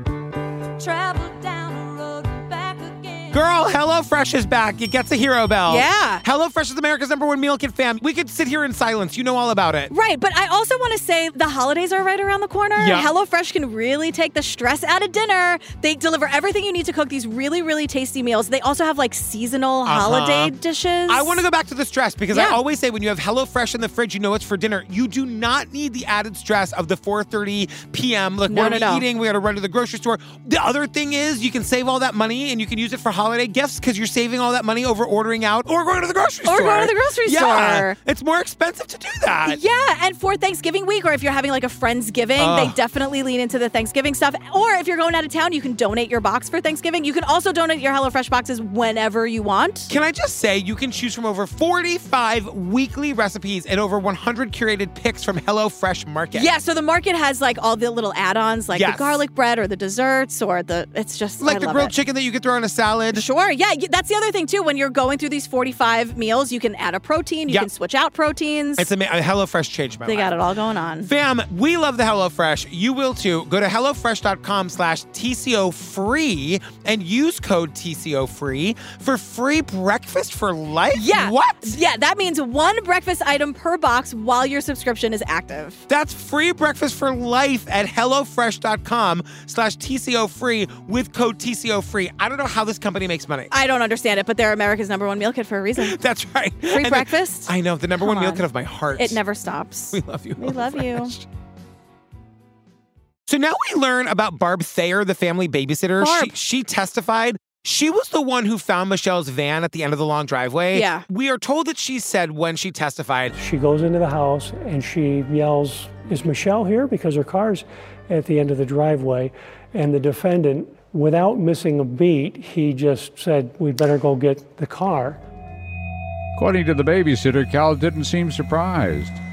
Travel down a road and back Girl, HelloFresh is back. It gets a hero bell. Yeah. HelloFresh is America's number one meal kit fam. We could sit here in silence. You know all about it. Right, but I also want to say the holidays are right around the corner. Yeah. HelloFresh can really take the stress out of dinner. They deliver everything you need to cook these really, really tasty meals. They also have like seasonal Uh-huh. holiday dishes. I want to go back to the stress because I Yeah. always say when you have HelloFresh in the fridge, you know it's for dinner. You do not need the added stress of the 4:30 p.m. Look, No, we're no, already no. eating. We got to run to the grocery store. The other thing is you can save all that money and you can use it for holiday gifts because you're saving all that money over ordering out or going to the grocery Or store. going to the grocery yeah, store. It's more expensive to do that. Yeah, and for Thanksgiving week, or if you're having like a Friendsgiving, Ugh. they definitely lean into the Thanksgiving stuff. Or if you're going out of town, you can donate your box for Thanksgiving. You can also donate your HelloFresh boxes whenever you want. Can I just say you can choose from over 45 weekly recipes and over 100 curated picks from HelloFresh Market. Yeah, so the market has like all the little add-ons, like Yes. the garlic bread or the desserts or the. It's just I Like the love grilled it. chicken that you could throw in a salad salad. Sure. Yeah, y- that's the other thing too. When you're going through these 45 meals, you can add a protein, you Yeah. can switch out proteins. It's amazing. HelloFresh changed my they life. got it all going on. Fam, we love the HelloFresh. You will too. Go to HelloFresh.com slash TCO free and use code TCO free for free breakfast for life. Yeah. What? Yeah, that means one breakfast item per box while your subscription is active. That's free breakfast for life at HelloFresh.com slash TCO free with code TCO free. I don't know how this company makes money. I don't understand it, but they're America's number one meal kit for a reason. That's right. Free And breakfast. I know, the number Come one meal on. kit of my heart. It never stops. We love you. We love you. So now we learn about Barb Thayer, the family babysitter. She, Barb. she testified. She was the one who found Michelle's van at the end of the long driveway. Yeah. We are told that she said when she testified, She goes into the house and she yells, Is Michelle here? Because her car's at the end of the driveway. And the defendant, without missing a beat, he just said, We'd better go get the car. According to the babysitter, Cal didn't seem surprised.